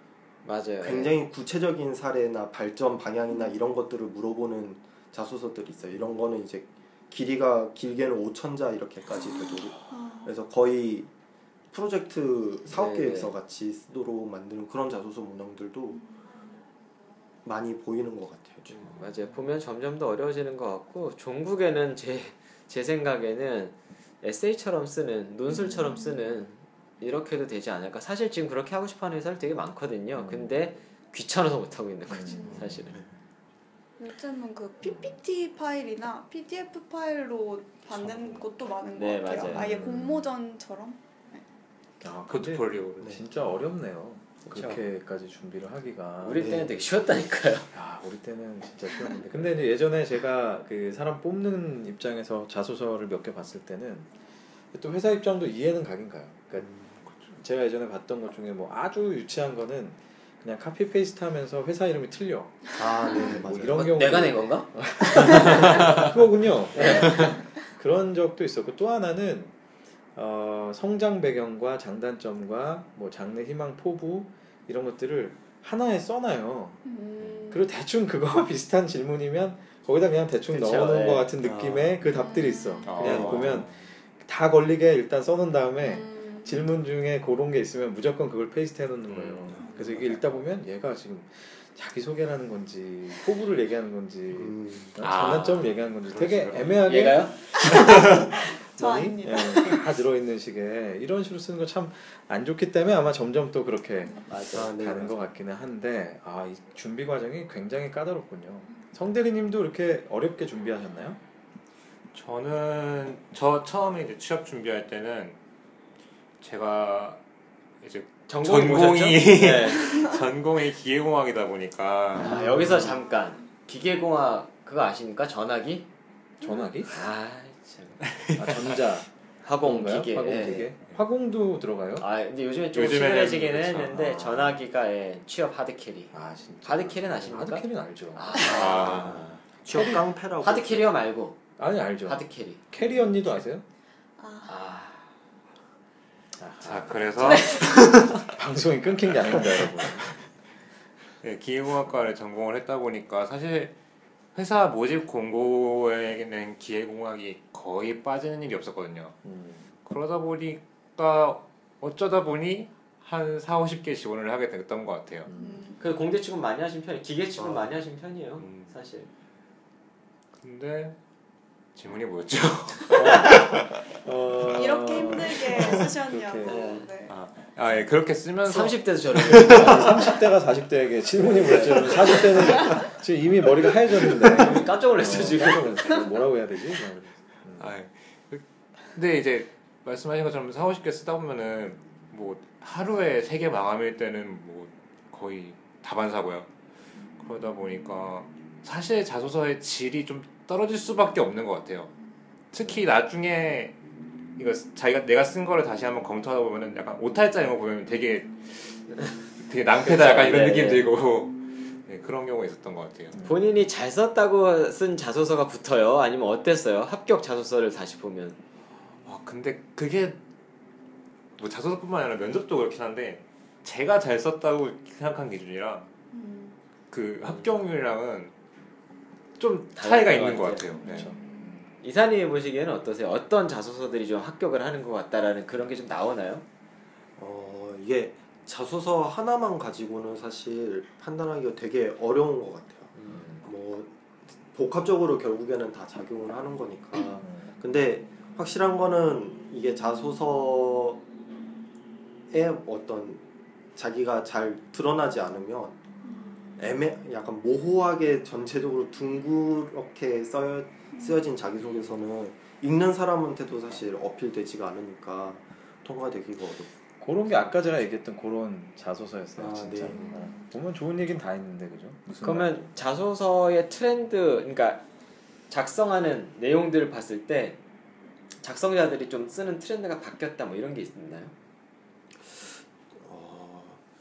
맞아요. 굉장히 구체적인 사례나 발전 방향이나 이런 것들을 물어보는 자소서들이 있어요. 이런 거는 이제 길이가 길게는 5천 자 이렇게까지 되도록 그래서 거의 프로젝트 사업 네, 계획서 네. 같이 쓰도록 만드는 그런 자소서 문항들도 많이 보이는 것 같아요. 지금. 맞아요. 보면 점점 더 어려워지는 것 같고 종국에는 제 제 생각에는 에세이처럼 쓰는 논술처럼 쓰는 이렇게 해도 되지 않을까. 사실 지금 그렇게 하고 싶어하는 회사들 되게 많거든요. 음. 근데 귀찮아서 못 하고 있는 거지 음. 사실은. 요즘은 그 PPT 파일이나 PDF 파일로 받는 것도 많은 것 네, 같아요. 맞아요. 아예 음. 공모전처럼. 아, 근데 포트폴리오를 진짜 어렵네요. 그쵸. 그렇게까지 준비를 하기가. 우리 네. 때는 되게 쉬웠다니까요. 야, 우리 때는 진짜 쉬웠는데. 근데 이제 예전에 제가 그 사람 뽑는 입장에서 자소서를 몇 개 봤을 때는 또 회사 입장도 이해는 가긴 가요. 그러니까 제가 예전에 봤던 것 중에 뭐 아주 유치한 거는 그냥 카피 페이스트 하면서 회사 이름이 틀려. 아, 네, 뭐 맞아요. 이런 어, 경우 내가 낸 건가? 그거군요. 그런 적도 있었고 또 하나는 어, 성장 배경과 장단점과 뭐 장래 희망 포부 이런 것들을 하나에 써놔요. 음. 그리고 대충 그거와 비슷한 질문이면 거기다 그냥 대충 그쵸, 넣어놓은 네. 것 같은 느낌의 아. 그 답들이 있어. 그냥 아. 보면 다 걸리게 일단 써놓은 다음에 음. 질문 중에 그런 게 있으면 무조건 그걸 페이스트 해놓는 거예요. 음. 그래서 이게 읽다 보면 얘가 지금 자기 소개라는 건지 포부를 얘기하는 건지 음, 어, 아. 장단점을 얘기하는 건지 되게. 애매하게 얘가요? 저? 아닙니다. 예, 다 들어있는 식의 이런 식으로 쓰는 거 참 안 좋기 때문에 아마 점점 또 그렇게 맞아. 아, 네, 가는 맞아요. 것 같기는 한데 아, 이 준비 과정이 굉장히 까다롭군요. 성대리님도 이렇게 어렵게 준비하셨나요? 저는 저 처음에 이제 취업 준비할 때는 제가 이제 전공이 전공이-? 네. 전공이 기계공학이다 보니까 아, 여기서 잠깐 기계공학 그거 아십니까? 전화기? 전화기? 아 참. 아 전자 화공? 기계. 화공 예. 기계. 화공도 들어가요? 아 근데 요즘에 좀 시원해지기는 그렇죠. 했는데 아. 전화기가 예, 취업 하드 캐리. 아 진짜. 하드 캐리는 아십니까? 하드 캐리는 알죠. 아, 아. 취업 깡패라고. 하드 캐리어 말고 아니 알죠. 하드 캐리. 캐리 언니도 아세요? 아, 아 자 그래서 방송이 끊긴 게 아닙니다, 여러분. 네, 기계공학과를 전공을 했다 보니까 사실 회사 모집 공고에는 기계공학이 거의 빠지는 일이 없었거든요. 음. 그러다 보니까 어쩌다 보니 한 4, 50개 지원을 하게 됐던 것 같아요. 음. 그 공대 취급 많이 하신 편이 기계 취급 어. 많이 하신 편이에요. 음. 사실. 근데 질문이 뭐였죠? 어... 이렇게 힘들게 쓰셨냐고. 그렇게. 네. 아, 아 예, 그렇게 쓰면서 30대도 저를 30대가 40대에게 질문이 뭐였죠? 40대는 지금 이미 머리가 하얘졌는데 깜짝 놀랐어 지금. 놀랐어요. 뭐라고 해야 되지? 음. 아, 예. 그- 근데 이제 말씀하신 것처럼 4, 50개 쓰다 보면은 뭐 하루에 3개 마감일 때는 뭐 거의 다반사고요. 그러다 보니까 사실 자소서의 질이 좀 떨어질 수밖에 없는 것 같아요. 특히 나중에 이거 자기가 내가 쓴 거를 다시 한번 검토하다 보면은 약간 오탈자 이런 거 보면 되게 되게 낭패다 약간 이런 네, 느낌 네. 들고 네, 그런 경우가 있었던 것 같아요. 본인이 잘 썼다고 쓴 자소서가 붙어요? 아니면 어땠어요? 합격 자소서를 다시 보면. 아 근데 그게 뭐 자소서뿐만 아니라 면접도 그렇긴 한데 제가 잘 썼다고 생각한 기준이라 음. 그 합격률이랑은 좀 차이가 것 있는 것 같아요. 네. 그렇죠. 이사님이 보시기에는 어떠세요? 어떤 자소서들이 좀 합격을 하는 것 같다라는 그런 게 좀 나오나요? 어 이게 자소서 하나만 가지고는 사실 판단하기가 되게 어려운 것 같아요. 뭐 복합적으로 결국에는 다 작용을 하는 거니까. 근데 확실한 거는 이게 자소서에 어떤 자기가 잘 드러나지 않으면 애매 약간 모호하게 전체적으로 둥그렇게 써여, 쓰여진 자기소개서는 읽는 사람한테도 사실 어필되지가 않으니까 통과되기가 어렵고 그런 게 아까 제가 얘기했던 그런 자소서였어요, 아, 진짜. 네. 어. 보면 좋은 얘기는 다 있는데 그죠? 그러면 자소서의 트렌드, 그러니까 작성하는 내용들을 봤을 때 작성자들이 좀 쓰는 트렌드가 바뀌었다 뭐 이런 게 있나요? 어,